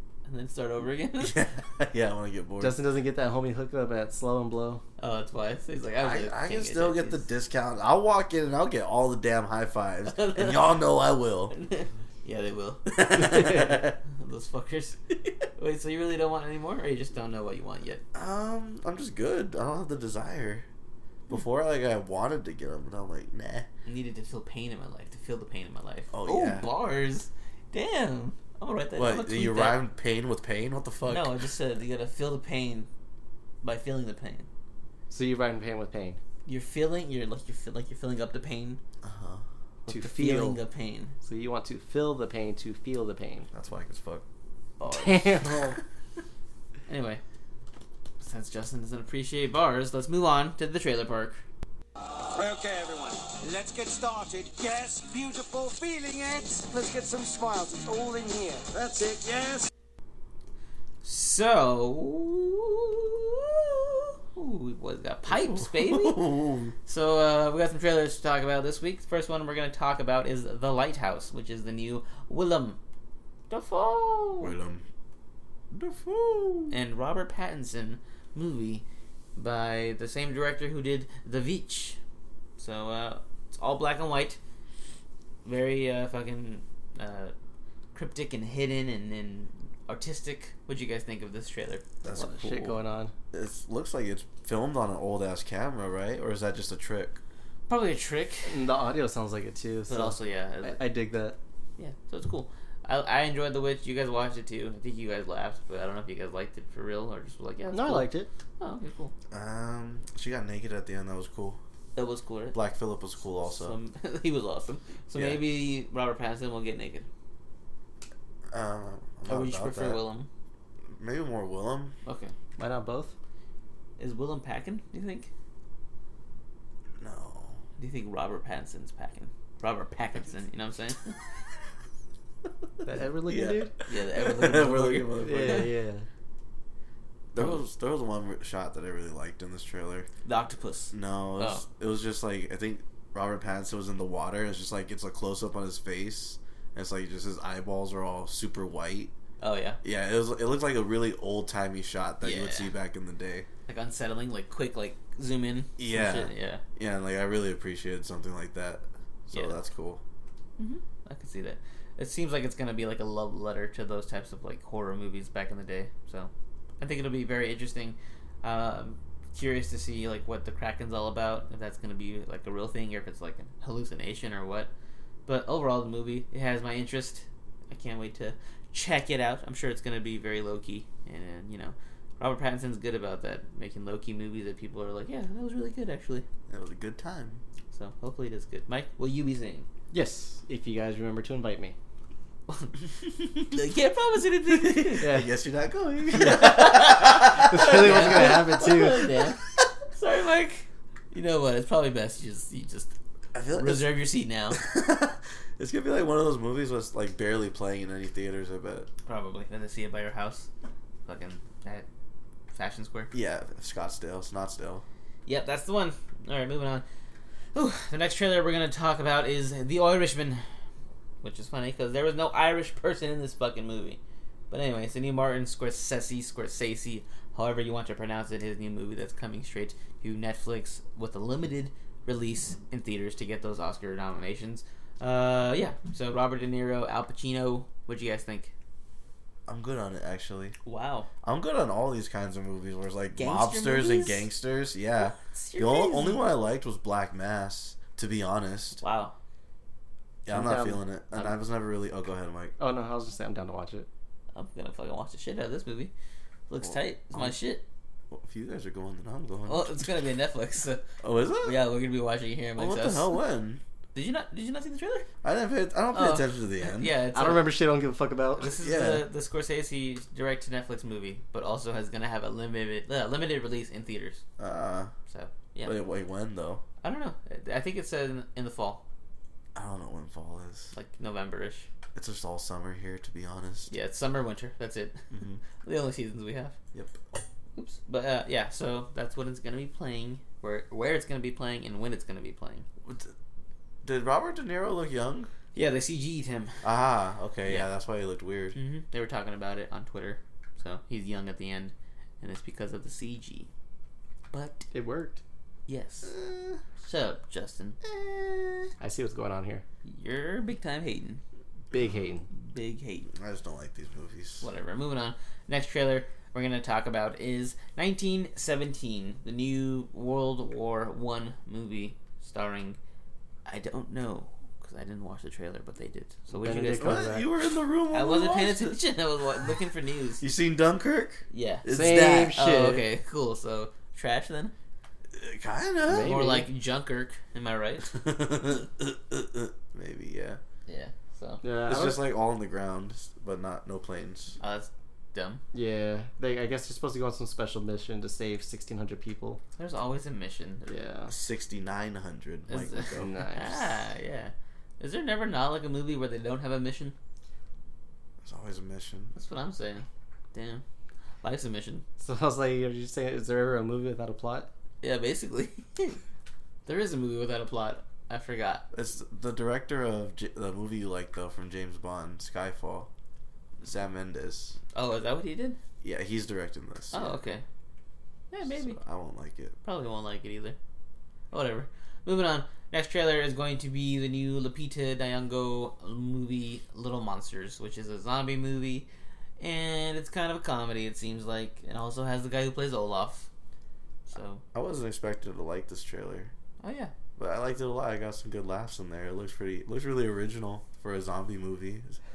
And then start over again. yeah, yeah. I want to get bored. Justin doesn't get that homie hookup at Slow and Blow. Oh, that's why. So he's like, I, really I, I can't can still get the tattoos. discount. I'll walk in and I'll get all the damn high fives, and y'all know I will. yeah, they will. um, Those fuckers. Wait, so you really don't want any more, or you just don't know what you want yet? Um, I'm just good. I don't have the desire. Before, like I wanted to get them, and I'm like, nah. I needed to feel pain in my life, to feel the pain in my life. Oh, Ooh, yeah. bars. Damn. I'm gonna write that. I'm What? gonna You tweet that. rhymed pain with pain? What the fuck? No, I just said you gotta feel the pain by feeling the pain. So you're riding pain with pain. You're feeling. You're like you're feel, like you're filling up the pain. Uh-huh. with To the feel. feeling the pain. So you want to feel the pain to feel the pain. That's why I can fuck. Bars. Damn. Anyway, since Justin doesn't appreciate bars, let's move on to the trailer park. Okay, everyone, let's get started. Yes, beautiful, feeling it. Let's get some smiles. It's all in here. That's it, yes. So, ooh, we got pipes, baby. um, So uh, we got some trailers to talk about this week. The first one we're going to talk about is The Lighthouse, which is the new Willem Dafoe Willem. The fool. and Robert Pattinson movie by the same director who did The Beach. So uh, it's all black and white, very uh, fucking uh, cryptic and hidden and, and artistic. What do you guys think of this trailer? That's That's a lot of cool. shit going on. It looks like it's filmed on an old ass camera, right? Or is that just a trick? Probably a trick, And the audio sounds like it too. So but also yeah, Mm. I, I dig that. yeah. So it's cool. I, I enjoyed The Witch. You guys watched it too. I think you guys laughed, but I don't know if you guys liked it for real or just were like yeah. it's No, I cool. liked it. Oh, okay, cool. Um, she got naked at the end. That was cool. That was cool. Right? Black Phillip was cool also. So, he was awesome. So Yeah. maybe Robert Pattinson will get naked. Um, I'm Or not Oh, would you about prefer that. Willem? Maybe more Willem. Okay. Why not both? Is Willem packing? Do you think? No. Do you think Robert Pattinson's packing? Robert Pattinson, you know what I'm saying? That ever looking Yeah. dude? Yeah, the ever-looking Ever-looking motherfucker. motherfucker. Yeah, yeah. There was there was one shot that I really liked in this trailer. the octopus. No, it was, Oh. it was just like I think Robert Pattinson was in the water. It's just like it's a close up on his face. And it's like just his eyeballs are all super white. Oh yeah, Yeah, it was. It looked like a really old timey shot that you would Yeah. see back in the day. like unsettling, like quick, like zoom in. some Yeah. shit, yeah. Yeah, and like I really appreciated something like that. So Yeah. that's cool. I can see that. It seems like it's gonna be like a love letter to those types of like horror movies back in the day. So, I think it'll be very interesting. Um, curious to see like what the Kraken's all about. If that's gonna be like a real thing, or if it's like a hallucination or what. But overall, the movie it has my interest. I can't wait to check it out. I'm sure it's gonna be very low key, and you know, Robert Pattinson's good about that, making low key movies that people are like, yeah, that was really good actually. That was a good time. So hopefully it is good. Mike, will you be seeing? Yes, if you guys remember to invite me. I can't promise anything. Yeah. I guess you're not going. This really wasn't gonna happen too. Yeah. Sorry, Mike. Uh, You know what? It's probably best you just you just I feel like reserve your seat now. it's, it's gonna be like one of those movies that's like barely playing in any theaters. I bet. Probably. Then they see it by your house, fucking at Fashion Square. Yeah, Scottsdale, Snotsdale. Yep, that's the one. All right, moving on. Ooh, the next trailer we're gonna talk about is The Irishman, which is funny because there was no Irish person in this fucking movie. But anyway, it's a new Martin Scorsese, Scorsese, however you want to pronounce it, his new movie that's coming straight to Netflix with a limited release in theaters to get those Oscar nominations. Uh, yeah. So Robert De Niro, Al Pacino. What do you guys think? I'm good on it actually. Wow. I'm good on all these kinds of movies where it's like Gangster mobsters movies? and gangsters. Yeah. The ol- only one I liked was Black Mass. To be honest, Wow. yeah, I'm I'm not down. feeling it, and I was never really. Oh, go ahead, Mike. Oh no, I was just saying I'm down to watch it. I'm gonna fucking watch the shit out of this movie. Looks tight. It's my shit. Well, if you guys are going, then I'm going. Well, Oh, it's gonna be on Netflix. So. oh, is it? Yeah, we're gonna be watching it here in Well, Mike's Oh, what the house. hell? When? Did you not? Did you not see the trailer? I didn't. Pay, I don't pay Oh. attention to the end. Yeah, it's I don't a- remember shit. I don't give a fuck about. This is Yeah. the the Scorsese direct to Netflix movie, but also has gonna have a limited uh, limited release in theaters. Uh, So yeah, wait, wait, when though? I don't know. I think it said in, in the fall, I don't know when fall is. like November-ish. It's just all summer here, to be honest. Yeah, it's summer, winter. That's it. the only seasons we have. Yep. Oops. But uh, yeah, so that's when it's gonna be playing, where where it's gonna be playing, and when it's gonna be playing. What- Did Robert De Niro look young? Yeah, they CG'd him. Ah, okay, yeah, Yeah. that's why he looked weird. hmm They were talking about it on Twitter. So he's young at the end, and it's because of the CG. But It worked. yes. Eh, So Justin, eh. I see what's going on here. you're big time hating. Big hating. Big hating. I just don't like these movies. Whatever. Moving on. Next trailer we're gonna talk about is 1917, the new World War One movie starring. I don't know because I didn't watch the trailer, but they did. So what did you guys? Benedict Think? What? You were in the room. When I we wasn't paying watched it. attention. I was wa- looking for news. You seen Dunkirk? Yeah. It's Same that. shit. Oh, okay. Cool. So trash then. Uh, Kinda. Maybe. More like Junkirk, am I right? Maybe yeah. Yeah. So Yeah, It's I was- just like all on the ground, but not no planes. oh, that's dumb. yeah. They, I guess they're supposed to go on some special mission to save 1,600 people. There's always a mission. Yeah. Sixty nine hundred. Uh. Is- Nice. Ah, yeah. Is there never not like a movie where they don't have a mission? It's always a mission. That's what I'm saying. Damn. Life's a mission. So I was like, are you saying is there ever a movie without a plot? Yeah, basically. there is a movie without a plot. I forgot. It's the director of J- the movie you like though from James Bond, Skyfall. Sam Mendes. Oh, is that what he did? Yeah, he's directing this. Oh, okay. Yeah, maybe. So I won't like it. Probably won't like it either. Whatever. Moving on. Next trailer is going to be the new Lupita Nyong'o movie Little Monsters, which is a zombie movie, and it's kind of a comedy. It seems like it also has the guy who plays Olaf. So, I wasn't expected to like this trailer, oh yeah, but I liked it a lot. I got some good laughs in there. It looks pretty. It looks really original for a zombie movie.